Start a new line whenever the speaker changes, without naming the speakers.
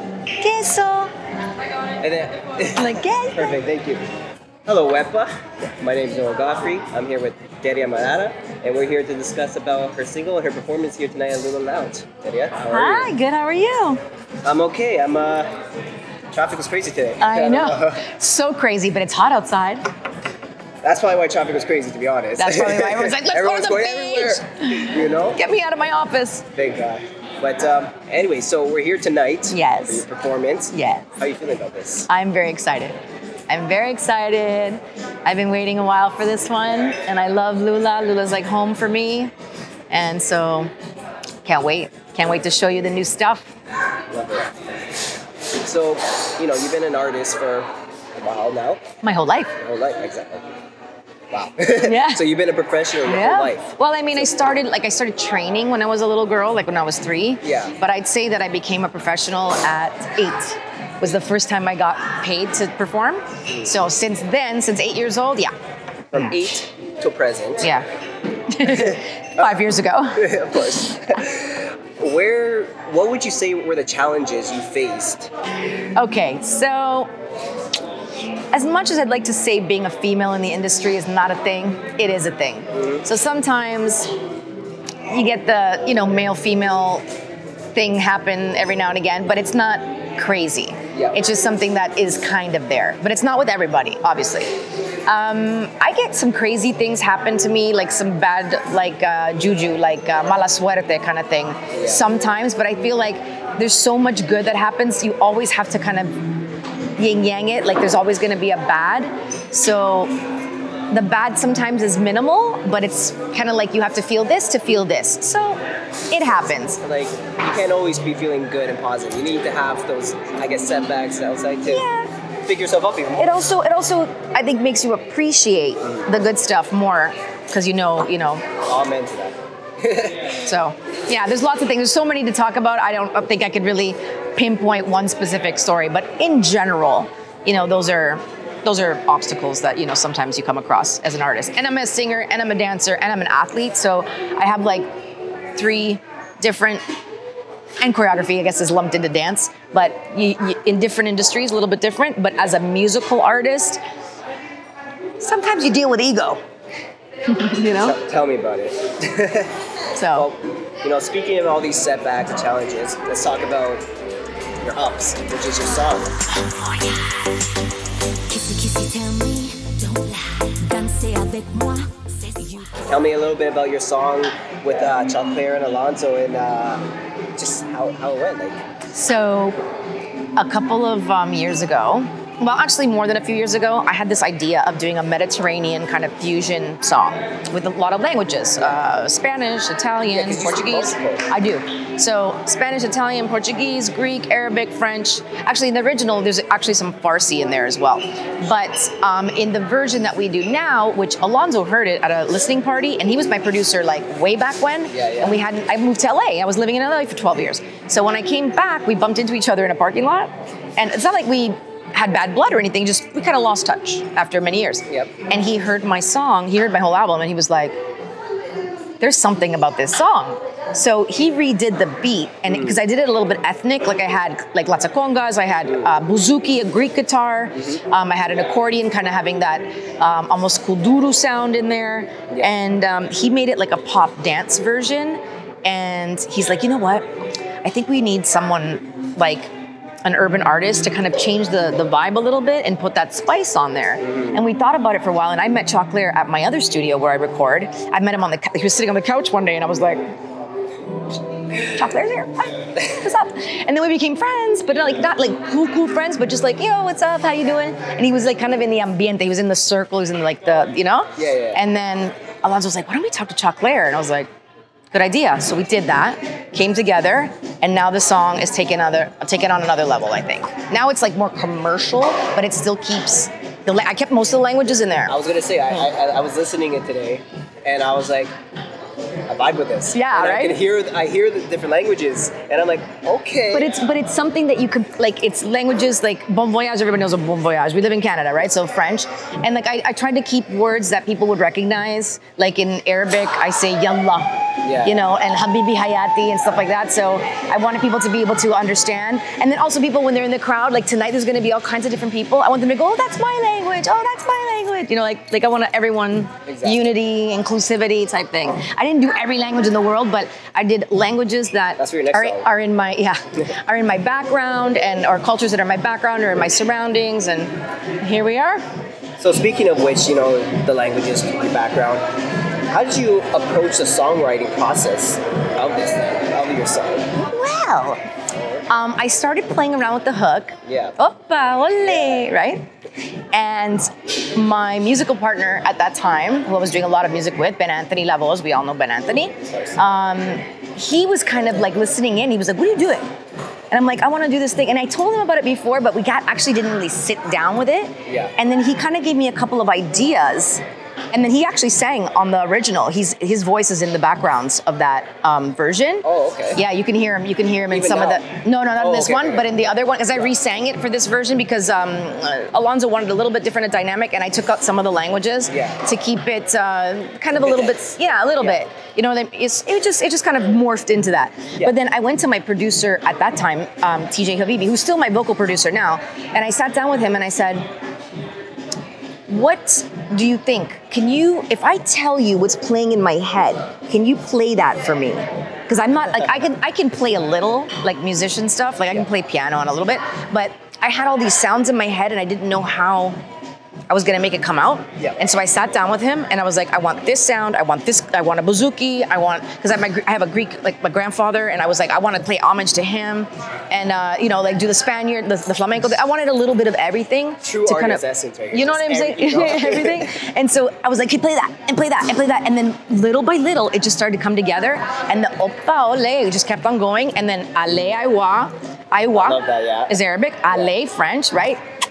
queso,
And then,
like queso.
perfect, thank you. Hello, Wehpa. My name is Noah Godfrey. I'm here with Teria Morada, and we're here to discuss about her single and her performance here tonight at Lula Lounge. Deria, how are
Hi,
you?
good. How are you?
I'm okay. I'm, uh, traffic was crazy today.
I know. So crazy, but it's hot outside.
That's probably why traffic was crazy, to be honest.
That's probably why everyone's like, "Let's go to the beach."
everywhere. You know?
Get me out of my office.
Thank God. But um, anyway, so we're here tonight
Yes.
for your performance.
Yes.
How are you feeling about this?
I'm very excited. I'm very excited. I've been waiting a while for this one, and I love Lula. Lula's like home for me. And so, can't wait. Can't wait to show you the new stuff.
Love it. So, you know, you've been an artist for a while now,
My whole life.
My whole life, exactly. Wow.
Yeah.
so you've been a professional your whole life.
Well, I mean, I started like I started training when I was a little girl, like when I was three.
Yeah.
But I'd say that I became a professional at eight. Was the first time I got paid to perform. Mm. So since then, since eight years old, yeah,
From eight to present.
yeah. Five years ago.
of course. Where, what would you say were the challenges you faced?
Okay, so as much as I'd like to say being a female in the industry is not a thing, it is a thing. So sometimes you get the, you know, male female thing happen every now and again, but it's not crazy.
Yeah.
It's just something that is kind of there, but it's not with everybody, obviously. Um, I get some crazy things happen to me, like some bad, like uh, juju, like uh, mala suerte kind of thing, sometimes. But I feel like there's so much good that happens. You always have to kind of yin yang it. Like there's always going to be a bad. So the bad sometimes is minimal, but it's kind of like you have to feel this to feel this. So it happens.
Like, you can't always be feeling good and positive. You need to have those, I guess, setbacks outside to
Yeah.
pick yourself up even more.
It also, it also, I think, makes you appreciate the good stuff more because you know, you know.
Amen to that.
So yeah, there's lots of things. There's so many to talk about. I don't think I could really pinpoint one specific story, but in general, you know, those are those are obstacles that you know sometimes you come across as an artist. And I'm a singer, and I'm a dancer, and I'm an athlete. So I have like three different and choreography, I guess, is lumped into dance, but you, you, in different industries, a little bit different. But as a musical artist, sometimes you deal with ego. you know,
Tell- Tell me about it.
so.
Well, you know, speaking of all these setbacks and challenges, let's talk about your ups, which is your song.
Kissy kissy tell me,
a little bit about your song with uh, Choclair and Alonso and uh, just how, how it went. Like,
So, a couple of um, years ago, well, actually, more than a few years ago, I had this idea of doing a Mediterranean kind of fusion song with a lot of languages uh, Spanish, Italian,
speak
Portuguese. I do. So, Spanish, Italian, Portuguese, Greek, Arabic, French. Actually, in the original, there's actually some Farsi in there as well. But um, in the version that we do now, which Alonso heard it at a listening party, and he was my producer like way back when.
Yeah, yeah.
And we hadn't, I moved to LA. I was living in LA for 12 years. So when I came back, we bumped into each other in a parking lot. And it's not like we had bad blood or anything, just we kind of lost touch after many years.
Yep.
And he heard my song, he heard my whole album, and he was like, there's something about this song. So he redid the beat, and because I did it a little bit ethnic, like I had like lots of congas, I had uh, bouzouki, a Greek guitar, um, I had an accordion, kind of having that um, almost kuduro sound in there,
Yeah.
and um, he made it like a pop dance version. And he's like, you know what? I think we need someone like an urban artist to kind of change the, the vibe a little bit and put that spice on there. And we thought about it for a while. And I met Choclair at my other studio where I record. I met him on the he was sitting on the couch one day, and I was like, Choclair's here. Hi, what's up? And then we became friends, but like not like cool, cool friends, but just like, yo, what's up? How you doing? And he was like kind of in the ambiente. He was in the circle. He was in like the, you know?
Yeah, yeah.
And then Alonso was like, why don't we talk to Choclair? And I was like, good idea. So we did that, came together, and now the song is taken other taken on another level. I think now it's like more commercial, but it still keeps. The, la- I kept most of the languages in there.
I was gonna say, I, I, I was listening it today, and I was like, I vibe with this.
Yeah,
and I can hear, I hear the different languages, and I'm like, okay.
But it's but it's something that you could like. It's languages like bon voyage. Everybody knows a bon voyage. We live in Canada, right? So French, and like I, I tried to keep words that people would recognize. Like in Arabic, I say yallah.
Yeah.
you know, and Habibi Hayati and stuff like that. So I wanted people to be able to understand. And then also people when they're in the crowd, like tonight there's gonna be all kinds of different people. I want them to go, oh, that's my language. Oh, that's my language. You know, like like I want everyone
Exactly.
unity, inclusivity type thing. I didn't do every language in the world, but I did languages that
That's for your next
are, are in my yeah are in my background and or cultures that are in my background or in my surroundings. And here we are.
So speaking of which, you know, the languages, your background, how did you approach the songwriting process of this of your song?
Well, um, I started playing around with the hook.
Yeah.
Opa, ole, right? And my musical partner at that time, who I was doing a lot of music with, Ben Anthony Lavos, we all know Ben Anthony, um, he was kind of like listening in. He was like, What are you doing? And I'm like, I want to do this thing. And I told him about it before, but we got actually didn't really sit down with it.
Yeah.
And then he kind of gave me a couple of ideas. And then he actually sang on the original. He's his voice is in the backgrounds of that um, version.
Oh, okay.
Yeah, you can hear him. You can hear him in
Even
some
now?
of the. No, no, not
Oh,
in this
okay,
one,
okay.
but in the other one, because I re-sang it for this version because um, uh, Alonso wanted a little bit different a dynamic, and I took out some of the languages
Yeah.
to keep it uh, kind of a little bit, yeah, a little
Yeah.
bit. You know, it's, it just it just kind of morphed into that.
Yeah.
But then I went to my producer at that time, um, TJ Habibi, who's still my vocal producer now, and I sat down with him and I said, what do you think? Can you, if I tell you what's playing in my head, can you play that for me? Because I'm not like I can I can play a little like musician stuff, like I can play piano on a little bit, but I had all these sounds in my head and I didn't know how I was gonna make it come out.
Yeah.
And so I sat down with him and I was like, I want this sound, I want this, I want a bouzouki, I want because I, have I have a Greek like my grandfather, and I was like, I want to play homage to him, and uh, you know like do the Spaniard, the, the flamenco. I wanted a little bit of everything.
True
to kind of,
essence right
You know what I'm saying?
everything.
And so I was like, hey, play that and play that and play that, and then little by little it just started to come together, and the opa ole just kept on going, and then ale aiwa, aiwa
that, yeah.
is Arabic, ale French, right?